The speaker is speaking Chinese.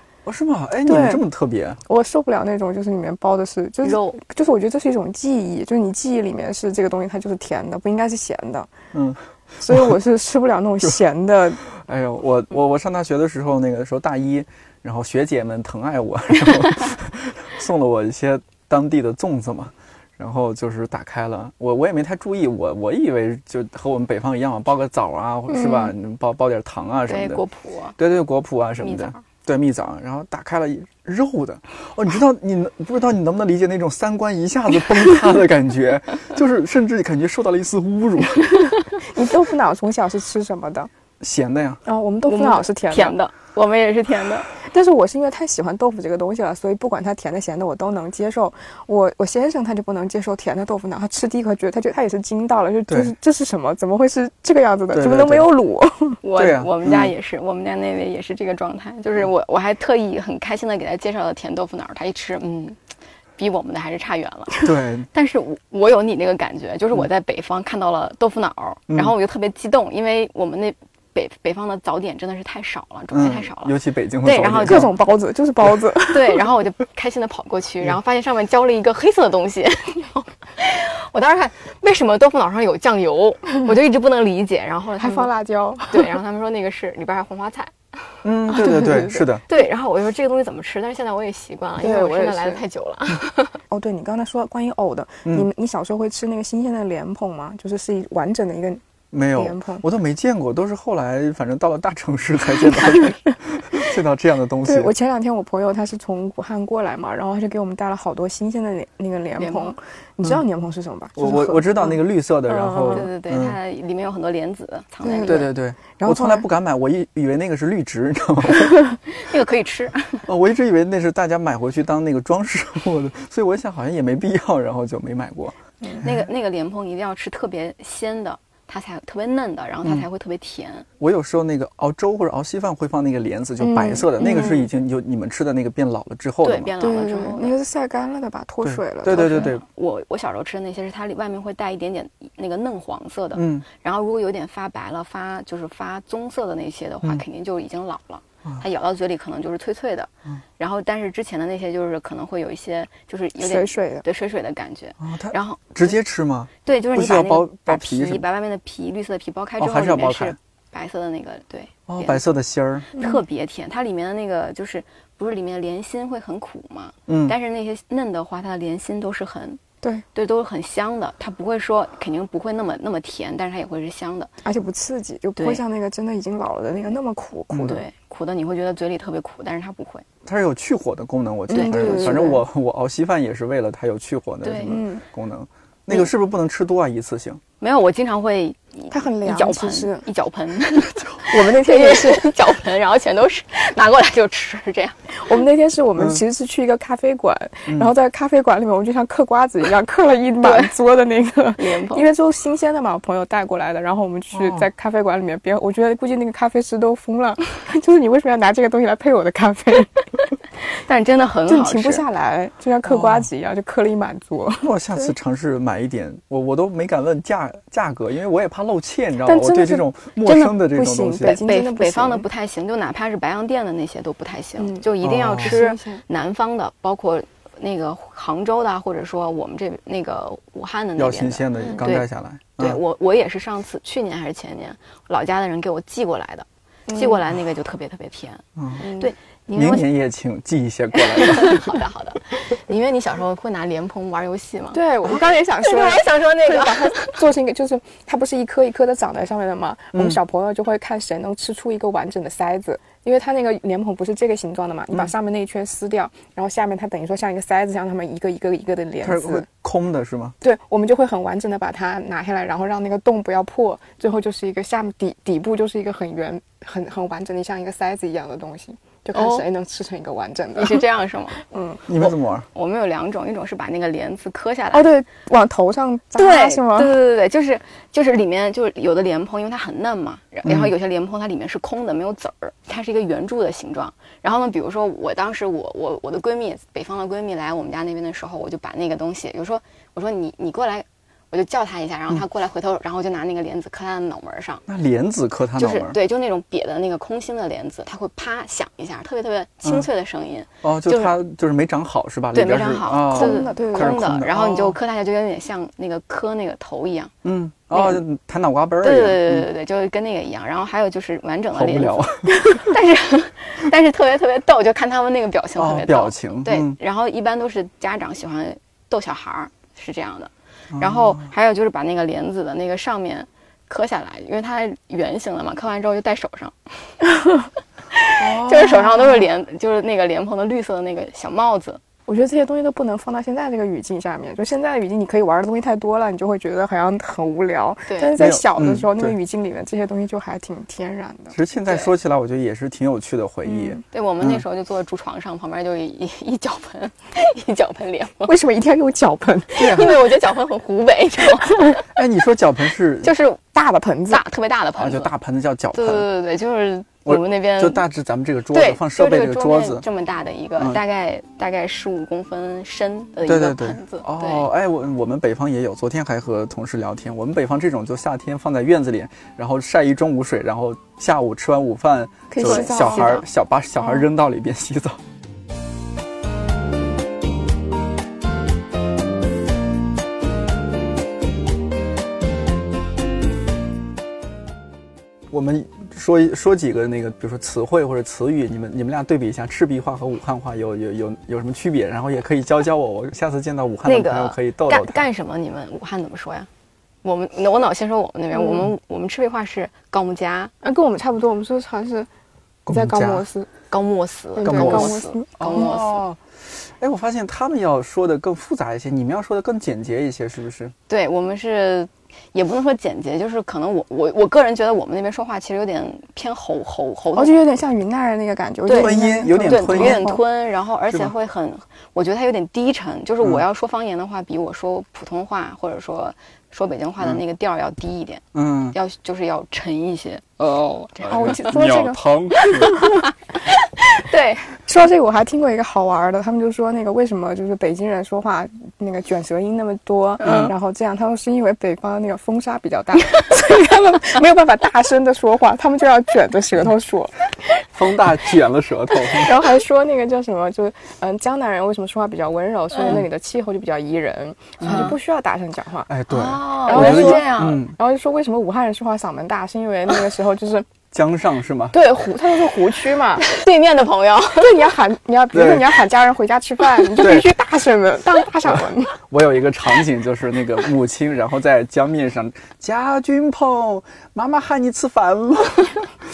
哦，是吗？哎，你们对这么特别，我受不了那种，就是里面包的是就是肉就是我觉得这是一种记忆，就是你记忆里面是这个东西，它就是甜的，不应该是咸的，嗯， 所以我是吃不了那 种咸的。哎呦，我我我上大学的时候，那个时候大一，然后学姐们疼爱我，然 后送了我一些当地的粽子嘛，然后就是打开了，我我也没太注意，我我以为就和我们北方一样，包个枣啊，是吧？包包点糖啊什么嗯对的，果脯，对对果脯啊什么蜜枣的，对蜜枣，然后打开了肉的，哦，你知道你能不知道你能不能理解那种三观一下子崩塌的感觉，就是甚至感觉受到了一丝侮 辱，你豆腐脑从小是吃什么的？咸的呀。啊、我们豆我腐们脑是甜的，甜的，我们也是甜 的。但是我是因为太喜欢豆腐这个东西了，所以不管它甜的咸的我都能接受。我我先生他就不能接受甜的豆腐脑，他吃第一口觉得他觉得他也是惊到了，就对就是这是什么？怎么会是这个样子的？对怎么对能对没有卤？我、对啊我们家嗯也是，我们家那位也是这个状态，就是我我还特意很开心的给他介绍了甜豆腐脑儿，他一吃，嗯，比我们的还是差远了。对，但是我我有你那个感觉，就是我在北方看到了豆腐脑儿，嗯然后我就特别激动，因为我们那北北方的早点真的是太少了，种类太少了。嗯尤其北京的对早然后点就 各种包子就是 包子， 对，然后我就开心的跑过去，然后发现上面浇了一个黑色的东西。然后我当时看为什么豆腐脑上有酱油，我就一直不能理解。然后后来他还们放辣椒。对，然后他们说那个是里边还有红花菜，嗯，对对对对，对是的，对，然后我就说这个东西怎么吃，但是现在我也习惯了，因为对我我真也的来的是太久了。嗯哦，对你刚才说关于藕的，嗯你你小时候会吃那个新鲜的莲蓬吗？就是是一完整的一个没有莲，蓬。我都没见过，都是后来反正到了大城市才见到见到这样的东西对。我前两天我朋友他是从武汉过来嘛，然后他就给我们带了好多新鲜的莲那个莲莲蓬蓬，你知道莲蓬是什么吧？我就是我和我知道那个绿色的，嗯然后对对对，嗯它里面有很多莲子藏在里面，对对对，然后我从后来来不敢买，我一以为那个是绿植，你知道吗？ 那个可以吃。呃我一直以为那是大家买回去当那个装饰物的，所以我想好像也没必要，然后就没买过。那个那个莲蓬一定要吃特别鲜的，它才特别嫩的，然后它才会特别甜。我有时候那个熬粥或者熬稀饭会放那个莲子，就白色的，那个是已经有你们吃的那个变老了之后的对，嘛。变老对了对之对后，的，那个是晒干了的吧，脱水了。对对对对，我我小时候吃的那些是它里外面会带一点点那个嫩黄色的，嗯，然后如果有点发白了、发就是发棕色的那些的话，嗯肯定就已经老了啊。它咬到嘴里可能就是脆脆的，嗯然后但是之前的那些就是可能会有一些就是有点水水的。对水水的感觉。啊，它然后直接吃吗？对，就是不你需把要那剥个剥把皮什么把外面的皮绿色的皮剥开哦之后，还是里要面剥开嗯是白色的那个对哦，莲白色的芯儿，特别甜，它里面的那个就是不是里面的莲心会很苦嘛，嗯，但是那些嫩的话，它的莲心都是很对，对，都是很香的，它不会说肯定不会那么那么甜，但是它也会是香的，而且不刺激，就不对会像那个真的已经老了的那个那么苦苦的。对，苦的你会觉得嘴里特别苦，但是它不会，它是有去火的功能，我记得对它是有对对反正对我我熬稀饭也是为了它有去火的对什么嗯，功能。那个是不是不能吃多啊？一次性？没有，我经常会一它很一凉嗯脚其实盆一脚 盆，我们那天也也是一脚盆，然后全都是拿过来就吃这样， 我们那天是我们嗯其实是去一个咖啡馆，嗯然后在咖啡馆里面，我们就像嗑瓜子一样，嗑了一满桌的那个 莲蓬因为都是新鲜的嘛，我朋友带过来的。然后我们去哦在咖啡馆里面边，我觉得估计那个咖啡师都疯了， 就是你为什么要拿这个东西来配我的咖啡？但真的很就好吃，哦停不下来，就像嗑瓜子一样，就嗑了一满桌。我下次尝试买一点，我我都没敢问价价格，因为我也怕露怯，你知道吗？但我真的对是这种陌真的生的这不种东行西，北京北真的不北方的行不太行，就哪怕是白洋淀的那些都不太行，嗯就一定要哦吃新鲜南方的，包括那个杭州的啊，或者说我们这那个武汉的那要边新的。鲜的，刚对摘下来。嗯对嗯我，我也是上次去年还是前年，老家的人给我寄过来的，寄过来那个就特别特别甜。嗯对，你明我年也请寄一些过 来吧。好的好的，因为你小时候会拿莲蓬玩游戏吗？对，我刚才也 想说，对，我也想说那就是个。把它做成一个，就是它不是一颗一颗的长在上面的嘛。嗯我们小朋友就会看谁能吃出一个完整的塞子，因为它那个莲蓬不是这个形状的嘛，嗯你把上面那一圈撕掉，然后下面它等于说像一个塞子，像他们一个一个一个的莲它是会子。空的是吗？对，我们就会很完整的把它拿下来，然后让那个洞不要破，最后就是一个下面底底部就是一个很圆、很很完整的，像一个塞子一样的东西，就看哦谁能吃成一个完整的。你是这样是吗？你们怎么玩？我们有两种，一种是把那个莲子磕下来，哦，对，往头上扎对，是吗？对对对对，就是就是里面就是有的莲蓬，因为它很嫩嘛，然然后有些莲蓬它里面是空的，没有籽儿，它是一个圆柱的形状。然后呢，比如说我当时我我我的闺蜜，北方的闺蜜来我们家那边的时候，我就把那个东西，有时候我说你你过来，我就叫她一下，然后她过来回头，然后我就拿那个莲子磕她的脑门儿上。那莲子磕它就脑是门儿，对，就那种瘪的那个空心的莲子，它会啪响一下，特别特嗯别清脆的声音，哦，就就是它就是没长好是吧？对，里没边是长好，哦对空的对它是空空的，的然后你就哦磕它一下，就有点像那个磕那个头一样。嗯，那哦，个就弹脑瓜杯儿一对样。对对嗯对对，就是跟那个一样。然后还有就是完整的好无脸，聊啊！ 但是 但是特别特别逗，就看他们那个表情特哦别，逗。表情对嗯，然后一般都是家长喜欢逗小孩儿，是这样的。哦然后还有就是把那个莲子的那个上面磕下来，因为它圆形的嘛，磕完之后就戴手上，哦 就是手上都是莲，就是那个莲蓬的绿色的那个小帽子。我觉得这些东西都不能放到现在这个语境下面。就现在的语境，你可以玩的东西太多了，你就会觉得好像很无聊。对但是没在有小的时候，嗯那个对语境里面，这些东西就还挺天然的其。实现在对说起来，我觉得也是挺有趣的回忆。嗯对我们那嗯时候就坐在竹床上，旁边就一一一脚盆， 一脚盆莲 蓬，为什么一定要用脚盆？啊 因为我觉得脚盆很湖北，你知道吗？哎，你说脚盆是就是大的盆 子大，特别大的盆啊，子，就大盆子叫脚对对盆，对对，就是我们那边就大致咱们这个桌对子放设备就这这个个桌面子。这么大的一个，嗯大概大概十五公分深的一对对个对盆子，，哦，哎，我我们北方也有，昨天还和同事聊天，我们北方这种就夏天放在院子里，然后晒一中午水，然后下午吃完午饭，可以就洗澡小孩洗儿澡嗯小把小孩儿扔到里边洗澡。 我们说一说几个那个，比如说词汇或者词语，你们你们俩对比一下，赤壁话和武汉话有有有有什么区别？然后也可以教教我，我下次见到武汉那的朋友个可以逗干逗他。干什么？你们武汉怎么说呀？我们那我老先说我们那嗯边，我们我们赤壁话是高木家、啊，跟我们差不多，我们说好像是你在高摩斯，嗯高莫斯、对高高莫莫呃斯斯，高莫斯。哦，哎，我发现他们要说的更复杂一些，你们要说的更简洁一些，是不是？对我们是，也不能说简洁，就是可能我我我个人觉得我们那边说话其实有点偏吼吼吼哦，的就有点像云南人那个感觉，我觉得对云南吞音有点对，吞有点音吞，然后而是且吧会很，我觉得它有点低沉，就是我嗯要说方言的话，比我说普通话或者说说北京话的那个调儿要低一点，嗯，要就是要沉一些。哦，这样哦，我记说这个，汤 对，说到这个，我还听过一个好玩儿的，他们就说那个为什么就是北京人说话那个卷舌音那么多，然后这样，他们是因为北方那个风沙比较大， 所以他们没有办法大声的说话，他们就要卷着舌头 说。风大卷了舌头。 然后还说那个叫什么，就是嗯，江南人为什么说话比较温柔，所以那里的气候就比较宜人，所以就不需要大声讲话。哎，对，哦，然我后觉得说一这样，嗯，然后就说为什么武汉人说话嗓门大，是因为那个时候就是江上是吗？对湖，他们是湖区嘛， 对面的朋友，对，你要喊，你要比如说对你要喊家人回家吃饭，你就对必须大声的，大大嗓门。我有一个场景，就是那个母亲，然后在江面上，家君碰，妈妈喊你吃饭了。